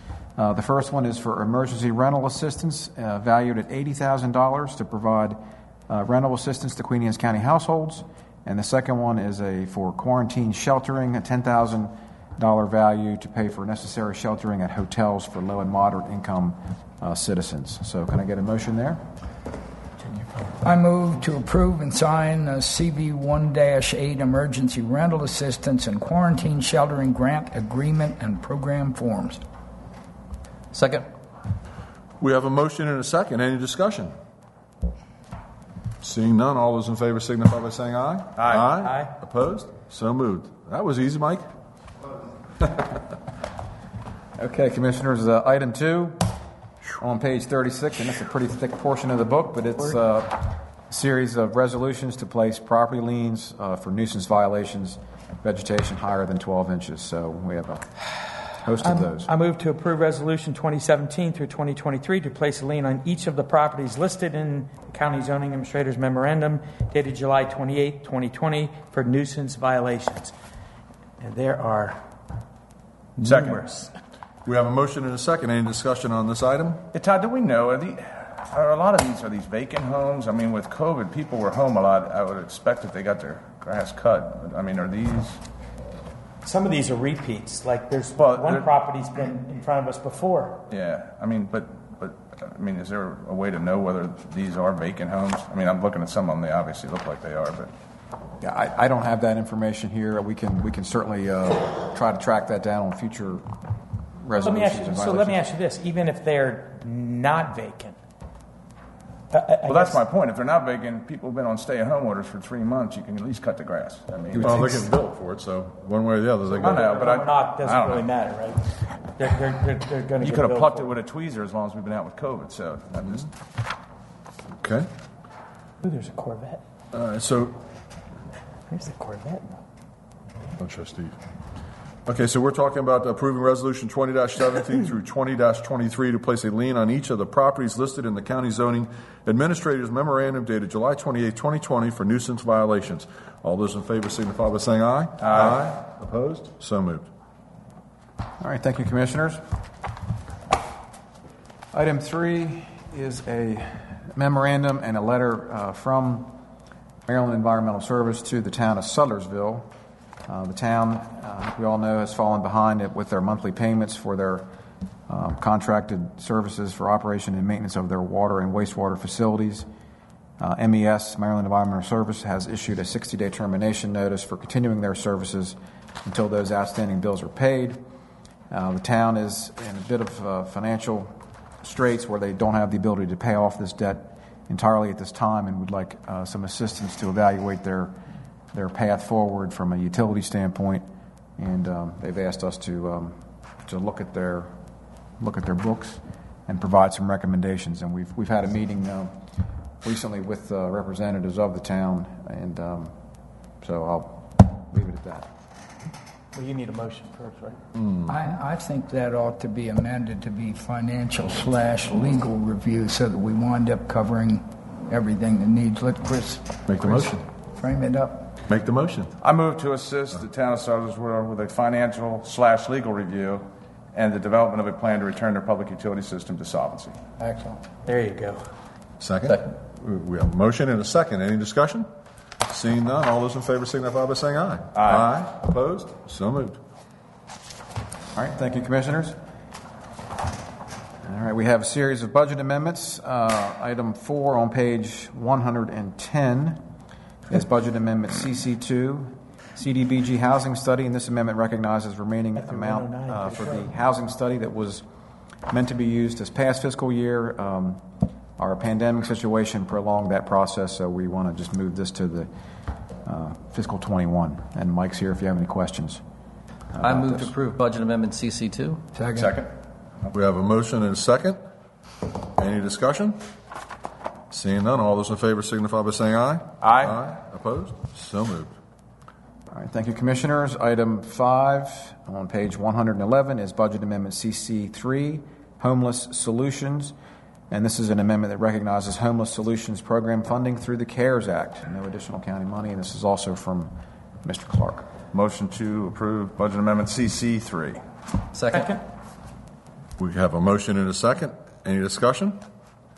Uh, the first one is for emergency rental assistance uh, valued at $80,000 to provide uh, rental assistance to Queen Anne's County households. And the second one is a for quarantine sheltering, a $10,000 value to pay for necessary sheltering at hotels for low and moderate income uh, citizens. So, can I get a motion there? I move to approve and sign the CV 1 8 Emergency Rental Assistance and Quarantine Sheltering Grant Agreement and Program Forms. Second? We have a motion and a second. Any discussion? Seeing none, all those in favor signify by saying aye. Aye. Aye. Aye. Opposed? So moved. That was easy, Mike. Okay, Commissioners, uh, item two on page 36, and it's a pretty thick portion of the book, but it's uh, a series of resolutions to place property liens uh, for nuisance violations, vegetation higher than 12 inches. So we have a host of those. I move to approve Resolution 2017 through 2023 to place a lien on each of the properties listed in the County Zoning Administrator's Memorandum dated July 28, 2020 for nuisance violations. And there are Second. numerous. We have a motion and a second. Any discussion on this item? Hey, Todd, do we know, are, the, are a lot of these, are these vacant homes? I mean, with COVID, people were home a lot. I would expect that they got their grass cut. I mean, are these, Some of these are repeats. Like there's Well, one property's been in front of us before. yeah, I mean, but, but, I mean, is there a way to know whether these are vacant homes? I mean, I'm looking at some of them, they obviously look like they are, but. Yeah, I, I don't have that information here. We can, we can certainly uh, try to track that down on future Let me ask you, and so let me ask you this: even if they're not vacant, I- I- I Well, that's my point. If they're not vacant, people have been on stay-at-home orders for three months, you can at least cut the grass. I mean, Well, they're getting billed for it, so one way or the other, they I got know, but I, or not I doesn't don't really know. matter, right? They're, they're, they're, they're going to You could have plucked it with a tweezer as long as we've been out with COVID, so I'm just, Okay. Ooh, there's a Corvette. Uh, so, There's a Corvette. don't trust Steve. Okay, so we're talking about approving resolution 20-17 through 20-23 to place a lien on each of the properties listed in the county zoning administrator's memorandum dated July 28, 2020 for nuisance violations. All those in favor signify by saying aye. Aye. aye. Opposed? So moved. All right, thank you, Commissioners. Item three is a memorandum and a letter uh, from Maryland Environmental Service to the town of Sudlersville. Uh, The town, uh, we all know, has fallen behind it with their monthly payments for their um, contracted services for operation and maintenance of their water and wastewater facilities. Uh, MES, Maryland Environmental Service, has issued a 60-day termination notice for continuing their services until those outstanding bills are paid. Uh, The town is in a bit of uh, financial straits where they don't have the ability to pay off this debt entirely at this time and would like uh, some assistance to evaluate their, their path forward from a utility standpoint. And um, they've asked us to, um, to look at their, look at their books and provide some recommendations. And we've, we've had a meeting uh, recently with uh, representatives of the town, and um, so I'll leave it at that. Well, you need a motion first, right? I, I think that ought to be amended to be financial slash legal review so that we wind up covering everything that needs. Let Chris. Make the Chris motion. Frame it up. Make the motion. I move to assist the town of Sudlersville with a financial slash legal review and the development of a plan to return their public utility system to solvency. Excellent. There you go. Second? We have a motion and a second. Any discussion? Seeing none, all those in favor signify by saying aye. Aye. Opposed? So moved. All right, thank you, Commissioners. All right, we have a series of budget amendments. Uh, Item four on page 110 is Budget Amendment CC2, CDBG Housing Study, and this amendment recognizes remaining amount uh, for the housing study that was meant to be used this past fiscal year. Um, Our pandemic situation prolonged that process, so we want to just move this to the uh, fiscal 21. And Mike's here if you have any questions. I move to approve Budget Amendment CC2. Second. Second? We have a motion and a second. Any discussion? Seeing none, all those in favor signify by saying aye. Aye. Aye. Opposed? So moved. All right, thank you, Commissioners. Item five on page 111 is Budget Amendment CC3, Homeless Solutions. And this is an amendment that recognizes Homeless Solutions Program funding through the CARES Act. No additional county money, and this is also from Mr. Clark. Motion to approve Budget Amendment CC3. Second. We have a motion and a second. Any discussion?